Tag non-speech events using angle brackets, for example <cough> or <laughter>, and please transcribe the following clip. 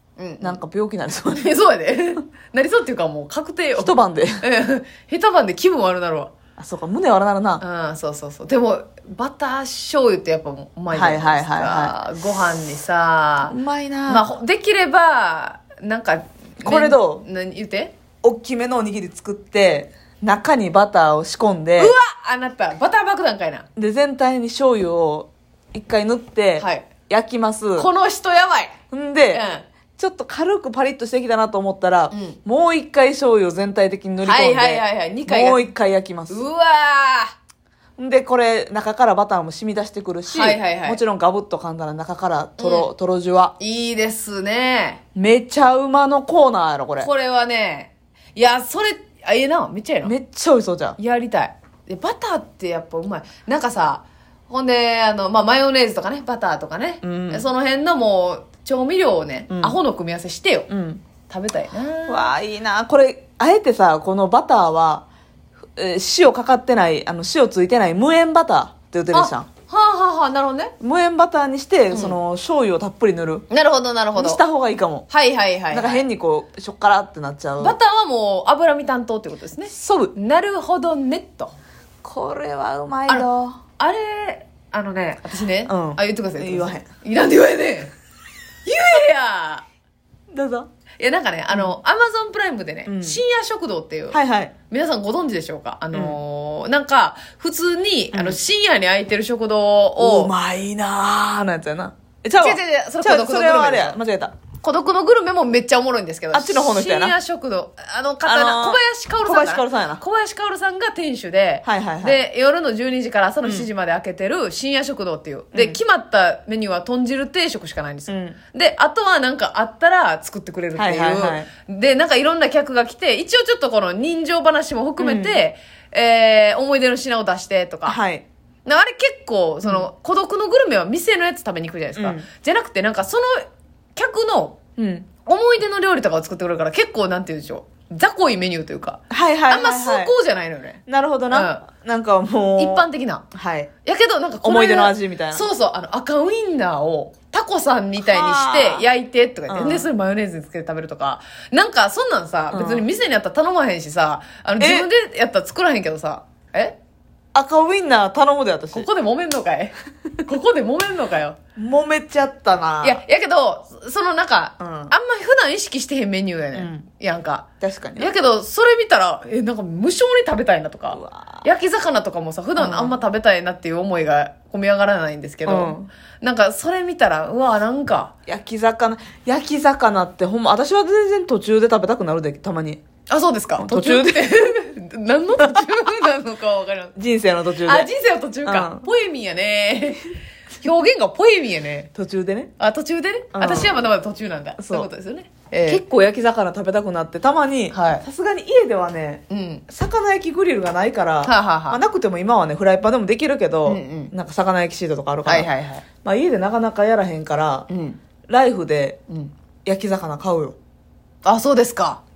うんなんか病気になりそう <laughs> ねそうやで <laughs> なりそうっていうかもう確定よ一晩でうん <laughs> 下手番で気分悪なるわあそうか胸はなるなうんそうそうそうでもバター醤油ってやっぱうまいじゃないですか、はいはいご飯にさう、まいなまあほできればなんかこれどう何言って大きめのおにぎり作って中にバターを仕込んでうわあなたバター爆弾かいなで全体に醤油を一回塗ってはい焼きます、この人やばいんうで、んちょっと軽くパリッとしてきたなと思ったら、うんもう一回醤油を全体的に塗り込んで、はいはいはいはい二回やもう一回焼きますうわんでこれ中からバターも染み出してくるし、はいはいはいもちろんガブッと噛んだら中からとろ、うとろじゅわーいいですねめちゃうまのコーナーやろこれこれはねいやそれあええなめっちゃええなめっちゃ美味しそうじゃんやりたいでバターってやっぱうまいなんかさほんであの、まあ、マヨネーズとかねバターとかね、うんその辺のもう調味料をね、うんアホの組み合わせしてよ、うん食べたいなわあいいなこれあえてさこのバターは、えー塩かかってないあの塩ついてない無塩バターって言ってるあじゃんはあはあはあなるほどね無塩バターにして、その醤油をたっぷり塗るなるほどなるほどにした方がいいかも、はいはいはい、なんか変にこうしょっからってなっちゃうバターはもう脂身担当ってことですねそぶなるほどねとこれはうまいあよあれあのね私ね、うんあ言ってください言ってください言いやなんで言わへんねん言えやどうぞいやなんかねあのアマゾンプライムでね、うん深夜食堂っていう、はいはい皆さんご存知でしょうかあのーなんか、普通に、あの、深夜に空いてる食堂うを、まいなーなんやなえちゃうわ違う違う違うそれちゃ孤独のそれはあグルメでれしょや間違えた孤独のグルメもめっちゃおもろいんですけど、あっちの方の人やな深夜食堂、あの方な、あのー小林薫さんかな。小林薫さんやな小林薫さんが店主で、はいはいはいで、夜の12時から朝の7時まで開けてる深夜食堂っていう。で、決まったメニューは豚汁定食しかないんですよ。うで、あとはなんかあったら作ってくれるっていう。はいはいはいで、なんかいろんな客が来て、一応ちょっとこの人情話も含めて、えー思い出の品を出してとか、はいなあれ結構その、孤独のグルメは店のやつ食べに行くじゃないですか、うんじゃなくてなんかその客のうん思い出の料理とかを作ってくれるから結構なんて言うんでしょう雑魚いメニューというか、はいはいはい、はい、あんま崇高じゃないのよねなるほどな、なんかもう一般的なはいやけどなんかこれ思い出の味みたいなそうそうあの赤ウインナーをタコさんみたいにしはあて焼いてとか言って、うんでそれマヨネーズにつけて食べるとかなんかそんなんさうん別に店にあったら頼まへんしさあのえ自分でやったら作らへんけどさえ赤ウインナー頼むで私ここで揉めんのか <laughs> いここで揉めんのかよ揉めちゃったないややけどそそのなんか、うんあんまり普段意識してへんメニューやねん、うんやんか確かにやけどそれ見たらえなんか無性に食べたいなとうかわ焼き魚とかもさ普段あんま食べたいなっていう思いが込み上がらないんですけど、なんかそれ見たらうわなんか焼き魚焼き魚ってほんま私は全然途中で食べたくなるでたまにあそうですか途中で途って <laughs> 何の途中なのかわかりません人生の途中あで人生は途中か、うんポエミーやね表現がポエミーやね途中でね、あ途中でね、うん私はまだまだ途中なんだそうそういうことですよね結構焼き魚食べたくなってたまにはいさすがに家ではねうん魚焼きグリルがないかはら、あはあはあまあ、なくても今はねフライパンでもできるけど、うんうんなんか魚焼きシートとかあるから、はいはいはいまあ、家でなかなかやらへんから、うんライフでうん焼き魚買うよあそうですか